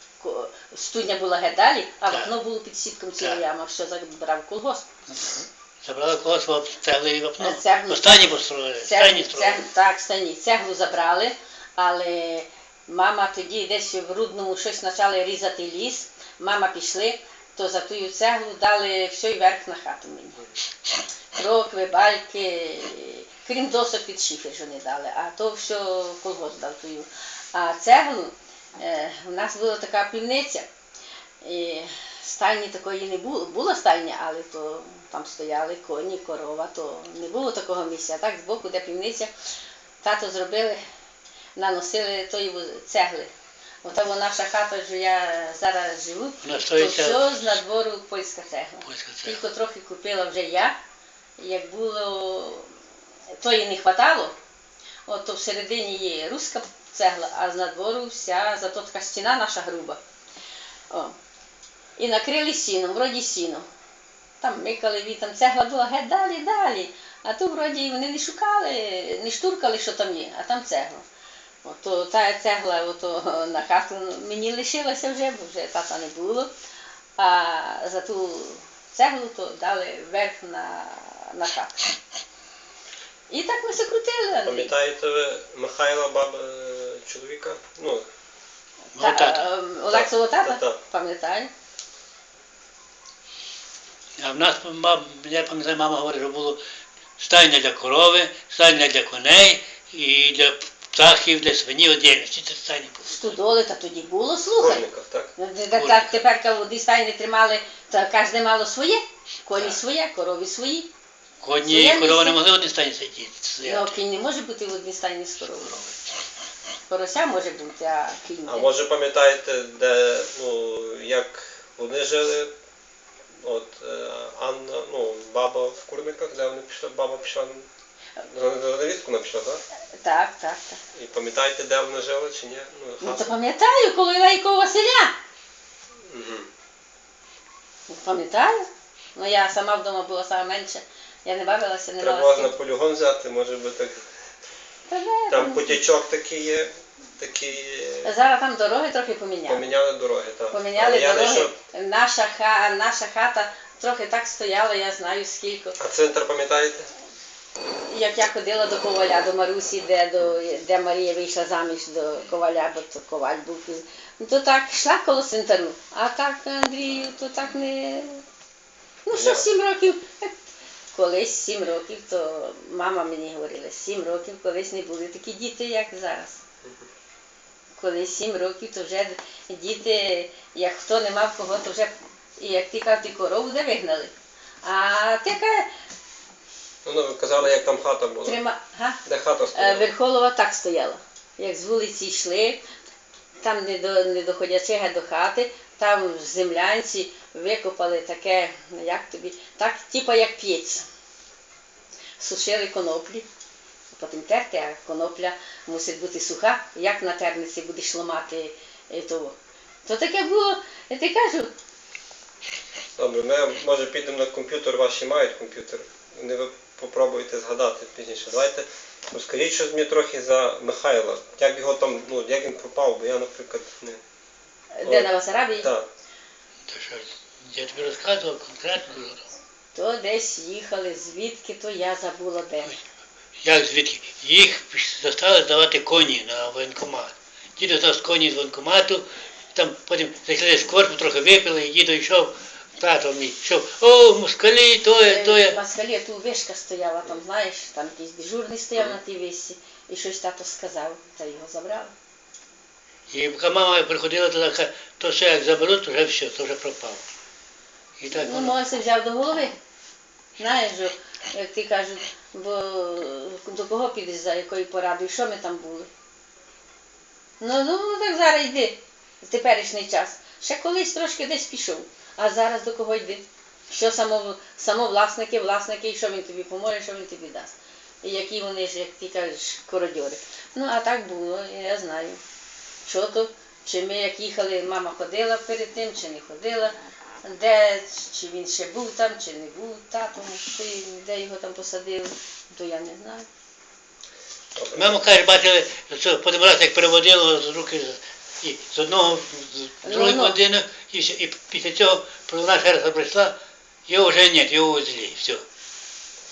Ко- Студня була геть далі, а Так. вапно було під сітком ціла Так. яма, що забрав колгосп. Забрали когось в цегли і вапно. Цеглу. Останні построїли, останні строїли. цеглу, так, стані. Цеглу забрали, але мама тоді десь в Рудному щось почали різати ліс. Мама пішли, то за тую цеглу дали все й верх на хату мені. Крокви, бальки, крім досок під шифер, що не дали, а то все колгосп дав тую. А цеглу, е, у нас була така півниця, і стайні такої не було. Була стайня, але то там стояли коні, корова, то не було такого місця. Так збоку, де півниця, тато зробили, наносили тої цегли. Ота наша хата, що я зараз живу, то все з надвору польська цегла. Польська цегла. Тільки трохи купила вже я. Як було, тої не хватало, от то всередині є руська цегла, а з надвору вся зато така стіна наша груба. О. І накрили сіном, вроді сіном. Там микали вітам, цегла була геть далі, далі. А тут вроді вони не шукали, не штуркали, що там є, а там цегла. Ото та цегла ото, на хату мені лишилася вже, бо вже тата не було. А за ту цеглу то дали верх на, на хату. І так ми все крутили. Пам'ятаєте ви Михайла, баба е, чоловіка? Ну, Та, тата. ем, тата? Так, так. Пам'ятаю. А в нас, мам, я пам'ятаю, мама говорить, що було стайня для корови, стайня для коней і для птахів, для свинів отдельно. Всі ці стайні були. Студоли, та тоді було, слухай. Корниках, так? Ну, де- де- Так тепер води стайні тримали, та кожне мало своє. Коні Так. своє, корові свої. Коні Своє і корова не місце. могли в одній стайні сидіти. Ну, стояти. кінь не може бути в одній стайні з коровою. Порося може бути, а кінь А не. може пам'ятаєте, де, ну, як вони жили? От е, Анна, ну, баба в Курниках, де вони пішли, баба пішла на невістку так? Так, так, так. І пам'ятаєте, де вони жили чи ні? Ну, Ну то пам'ятаю, коли Лайко Василя. Мгм. Ну, Пам'ятаю. Ну я сама вдома була саме менше. Я не бавилася, не Треба мала з на ким. полігон взяти, може би так. Та де Там там? потічок такий є, такий. е, Зараз там дороги трохи поміняли. Поміняли дороги, так. Поміняли Але я дороги. знайшов- Наша, ха, наша хата трохи так стояла, я знаю скільки. А центр пам'ятаєте? Як я ходила до коваля, до Марусі, де, до, де Марія вийшла заміж до коваля, бо то коваль був. Ну то так йшла коло центру. А так, Андрію, то так не. Ну що, сім років. Колись сім років, то мама мені говорила, сім років колись не були такі діти, як зараз. Коли сім років, то вже діти, як хто не мав кого, то вже, як ти кажеш, ти корову де вигнали. А ти каже, Ну, ви казали, як там хата була. трима. Га? Де хата Е, стояла? Верхолова так стояла. Як з вулиці йшли, там не, до, не доходячи геть до хати, там в землянці викопали таке, як тобі, так, типа як п'єць. Сушили коноплі, потім терти, а конопля мусить бути суха. Як на терниці будеш ламати е, того. То таке було, я ти кажу, Добре, ми може підемо на комп'ютер, ваші мають комп'ютер. Попробуєте згадати пізніше. Давайте розкажіть щось мені трохи за Михайла. Як його там, ну як він пропав, бо я, наприклад, не. Де на Басарабії? Так. То що, я тобі розказував конкретно, То десь їхали, звідки, то я забула де. як звідки. Їх заставили здавати коні на воєнкомат. Дідо здав з коні з воєнкомату, там потім зайшли з корпу, трохи випили, і дідо йшов, тато мій йшов, о, москалі, то є, то В є. Москалі ту вишка стояла, там, знаєш, там якийсь дежурний стояв на тій вишці, і щось тато сказав, та його забрали. І поки мама приходила туди, каже, то все як заберуть, то вже все, то вже пропало. І так Ну, воно. це взяв до голови. Знаєш, що, як ти кажуть, бо до кого підеш за якою порадою, що ми там були? Ну, ну так зараз йди, в теперішній час. Ще колись трошки десь пішов, а зараз до кого йди? Що само, само власники, і що він тобі поможе, що він тобі дасть. І які вони ж, як ти кажеш, кородьори. Ну, а так було, я знаю. Що то, чи ми як їхали, мама ходила перед тим, чи не ходила, де, чи він ще був там, чи не був татом, чи де його там посадили, то я не знаю. Мама каже, бачили, що як переводило з руки і з одного в другий Ну, ну. будинок, і, і після цього вона ще прийшла, його вже нет, його узлі, все.